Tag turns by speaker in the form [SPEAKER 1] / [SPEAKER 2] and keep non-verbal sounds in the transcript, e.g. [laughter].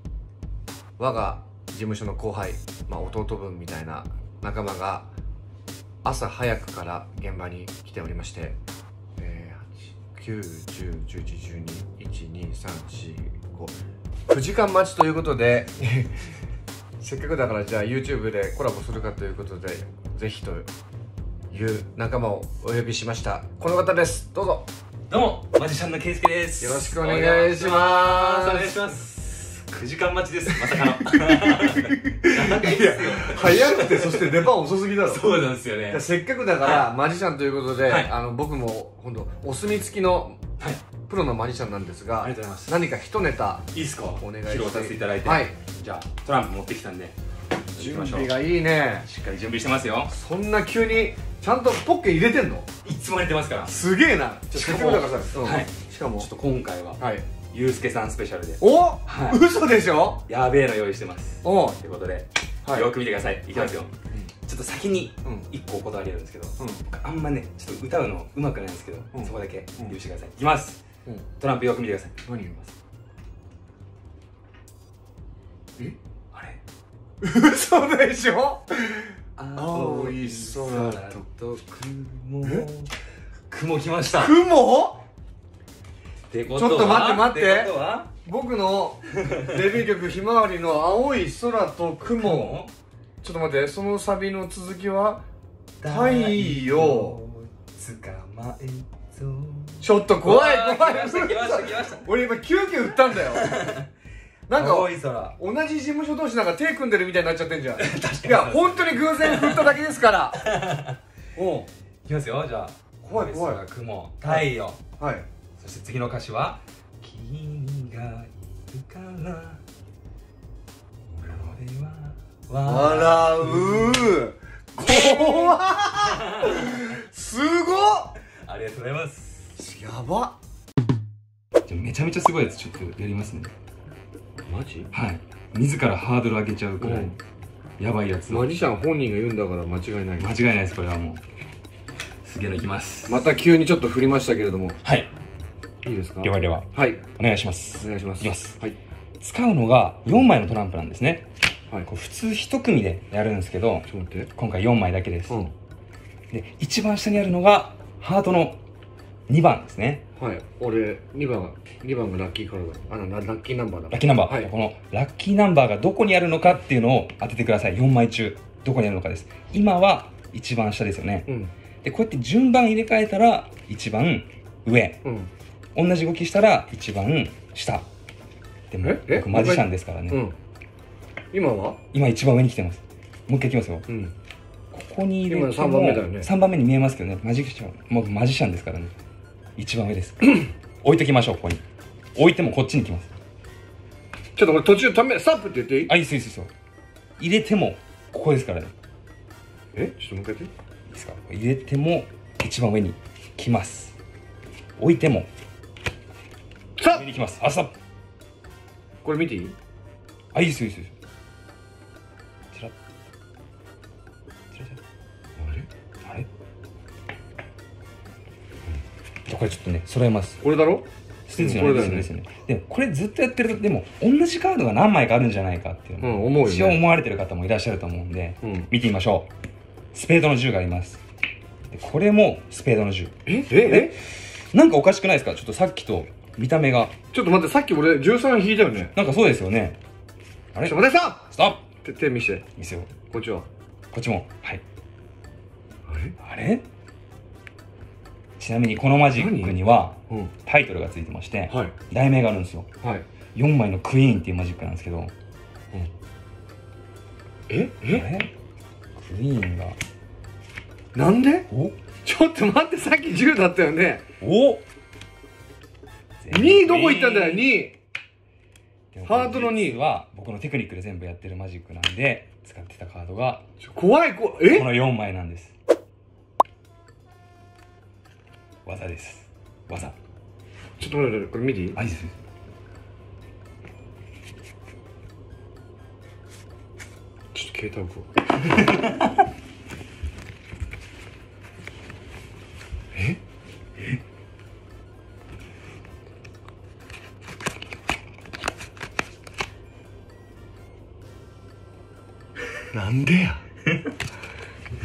[SPEAKER 1] 我が事務所の後輩、まあ、弟分みたいな仲間が朝早くから現場に来ておりまして、えー、9、10、11、12、1、2、3、4、5 9時間待ちということで [laughs] せっかくだからじゃあ YouTube でコラボするかということでぜひという仲間をお呼びしました。この方です。どうぞ。
[SPEAKER 2] どうもマジシャンのケイスケです。
[SPEAKER 1] よろしくお願いします。
[SPEAKER 2] お願いします。9時間待ちです。まさかの。
[SPEAKER 1] いや早くてそして出番遅すぎだろ。
[SPEAKER 2] そうなんですよね。
[SPEAKER 1] せっかくだから、マジシャンということで、
[SPEAKER 2] はい。
[SPEAKER 1] あの僕も本当お墨付きの
[SPEAKER 2] はい。
[SPEAKER 1] プロのマジシャンなんですが
[SPEAKER 2] ありがとうございます。
[SPEAKER 1] 何か一ネタ
[SPEAKER 2] いいっすか？
[SPEAKER 1] お願いして。
[SPEAKER 2] 披露させていただいて。
[SPEAKER 1] はい。
[SPEAKER 2] じゃあトランプ持ってきたんでしょう
[SPEAKER 1] 備がいいね。
[SPEAKER 2] しっかり準備してますよ。
[SPEAKER 1] そんな急にちゃんとポッケ入れてんの？
[SPEAKER 2] いつも入れてますから。
[SPEAKER 1] すげえな。ちょ
[SPEAKER 2] しかも
[SPEAKER 1] うん
[SPEAKER 2] はい。
[SPEAKER 1] しかも
[SPEAKER 2] ちょっと今回は
[SPEAKER 1] はい。
[SPEAKER 2] ゆうすけさんスペシャルで。
[SPEAKER 1] お、
[SPEAKER 2] はい。
[SPEAKER 1] 嘘でしょ？
[SPEAKER 2] やべえの用意してます。
[SPEAKER 1] おう。
[SPEAKER 2] ということで
[SPEAKER 1] はい。
[SPEAKER 2] よく見てください。いきますよ。ちょっと先に
[SPEAKER 1] うん。
[SPEAKER 2] 一個お断りあるんですけど
[SPEAKER 1] うん。
[SPEAKER 2] あんまねちょっと歌うのうまくないんですけど
[SPEAKER 1] うん。
[SPEAKER 2] そこだけ
[SPEAKER 1] うん。
[SPEAKER 2] 許してください。いきます。
[SPEAKER 1] うん。
[SPEAKER 2] トランプよく見てください。
[SPEAKER 1] 何言います？え？嘘でしょ？
[SPEAKER 2] 青い空と雲
[SPEAKER 1] え？
[SPEAKER 2] 雲来ました。っ
[SPEAKER 1] 雲
[SPEAKER 2] てこ
[SPEAKER 1] ちょっと待って待って。僕のデビュー曲「ひまわり」の青い空と雲
[SPEAKER 2] 雲
[SPEAKER 1] ちょっと待ってそのサビの続きは？太陽。ちょっと怖い怖い。俺今急遽打ったんだよ [laughs] なんか
[SPEAKER 2] 青い空。
[SPEAKER 1] 同じ事務所同士なんか手組んでるみたいになっちゃってんじゃん。[laughs]
[SPEAKER 2] 確かに
[SPEAKER 1] いや本当に偶然振っただけですから。[laughs] おう
[SPEAKER 2] いきますよじゃあ。
[SPEAKER 1] 怖い怖い。
[SPEAKER 2] 雲。太陽。
[SPEAKER 1] はい。
[SPEAKER 2] そして次の歌詞は「君がいるから。俺は
[SPEAKER 1] 笑う怖っ。すごっ。
[SPEAKER 2] ありがとうございます。
[SPEAKER 1] やば。
[SPEAKER 2] じゃあめちゃめちゃすごいやつちょっとやりますね
[SPEAKER 1] マジ？
[SPEAKER 2] はい。自らハードル上げちゃうくらい
[SPEAKER 1] うん。
[SPEAKER 2] やばいやつを
[SPEAKER 1] マジシャン本人が言うんだから間違いない。
[SPEAKER 2] 間違いないですこれはもう。すげえのいきます。
[SPEAKER 1] また急にちょっと振りましたけれども。
[SPEAKER 2] はい。
[SPEAKER 1] いいですか？
[SPEAKER 2] ではでは。
[SPEAKER 1] はい。
[SPEAKER 2] お願いします。
[SPEAKER 1] お願いします。
[SPEAKER 2] いきます。
[SPEAKER 1] はい。
[SPEAKER 2] 使うのが4枚のトランプなんですね。
[SPEAKER 1] はい。
[SPEAKER 2] こう普通1組でやるんですけど
[SPEAKER 1] ちょっと待って。
[SPEAKER 2] 今回4枚だけです、
[SPEAKER 1] うん。
[SPEAKER 2] で一番下にあるのがハートの2番ですね。
[SPEAKER 1] はい。俺2番2番がラッキーカラーだ。あなラッキーナンバーだ。
[SPEAKER 2] ラッキーナンバー、
[SPEAKER 1] はい。
[SPEAKER 2] このラッキーナンバーがどこにあるのかっていうのを当ててください。4枚中どこにあるのかです。今は一番下ですよね。
[SPEAKER 1] うん。
[SPEAKER 2] でこうやって順番入れ替えたら一番上。
[SPEAKER 1] うん。
[SPEAKER 2] 同じ動きしたら一番下。でも
[SPEAKER 1] え？え？
[SPEAKER 2] 僕マジシャンですからね、
[SPEAKER 1] うん。今は？
[SPEAKER 2] 今一番上に来てます。もう一回いきますよ。
[SPEAKER 1] うん。
[SPEAKER 2] ここに入れても
[SPEAKER 1] 今三番目だよね。
[SPEAKER 2] 3番目に見えますけどね。マジシャン僕マジシャンですからね一番上です。[coughs] 置いときましょうここに。置いてもこっちに来ます。
[SPEAKER 1] ちょっとこれ途中ためストップって言っていい？
[SPEAKER 2] あいいですいいですよ。入れてもここですからね。
[SPEAKER 1] え？ちょっともう一回言って。
[SPEAKER 2] いいですか？入れても一番上に来ます。置いても。
[SPEAKER 1] さ
[SPEAKER 2] 上に来ます。あさ
[SPEAKER 1] これ見ていい？
[SPEAKER 2] あいいですよいいですちら
[SPEAKER 1] あれ？
[SPEAKER 2] あれ？これちょっとね揃えます。
[SPEAKER 1] これだろ？
[SPEAKER 2] ステージ
[SPEAKER 1] うんこれ
[SPEAKER 2] ですよね。でもこれずっとやってるとでも同じカードが何枚かあるんじゃないかっていうの。
[SPEAKER 1] うん思うよね。
[SPEAKER 2] 一応思われてる方もいらっしゃると思うんで、
[SPEAKER 1] うん。
[SPEAKER 2] 見てみましょう。スペードの10があります。でこれもスペードの10
[SPEAKER 1] え？え？え？
[SPEAKER 2] なんかおかしくないですか？ちょっとさっきと見た目が。
[SPEAKER 1] ちょっと待ってさっき俺13引いたよね。
[SPEAKER 2] なんかそうですよね。あれ？
[SPEAKER 1] ちょ待ってさ
[SPEAKER 2] ストッ
[SPEAKER 1] 手手見して。
[SPEAKER 2] プいいですよ
[SPEAKER 1] こっちは？
[SPEAKER 2] こっちも。はい。
[SPEAKER 1] あれ？
[SPEAKER 2] あれ？ちなみにこのマジックには
[SPEAKER 1] うん。
[SPEAKER 2] タイトルがついてまして
[SPEAKER 1] はい。
[SPEAKER 2] 題名があるんですよ。
[SPEAKER 1] はい。
[SPEAKER 2] 4枚のクイーンっていうマジックなんですけど。
[SPEAKER 1] え
[SPEAKER 2] あれ？クイーンが。
[SPEAKER 1] なんで？
[SPEAKER 2] お？
[SPEAKER 1] ちょっと待ってさっき10だったよね。
[SPEAKER 2] お
[SPEAKER 1] ？2位どこ行ったんだよ？2位
[SPEAKER 2] でも
[SPEAKER 1] ハートの2
[SPEAKER 2] 実は僕のテクニックで全部やってるマジックなんで使ってたカードが
[SPEAKER 1] 怖い怖い。え？
[SPEAKER 2] この4枚なんです技です。技。
[SPEAKER 1] ちょっと待ってこれ見ていい？
[SPEAKER 2] あいいです。
[SPEAKER 1] ちょっと携帯置こうえ？え？[laughs] なんでや？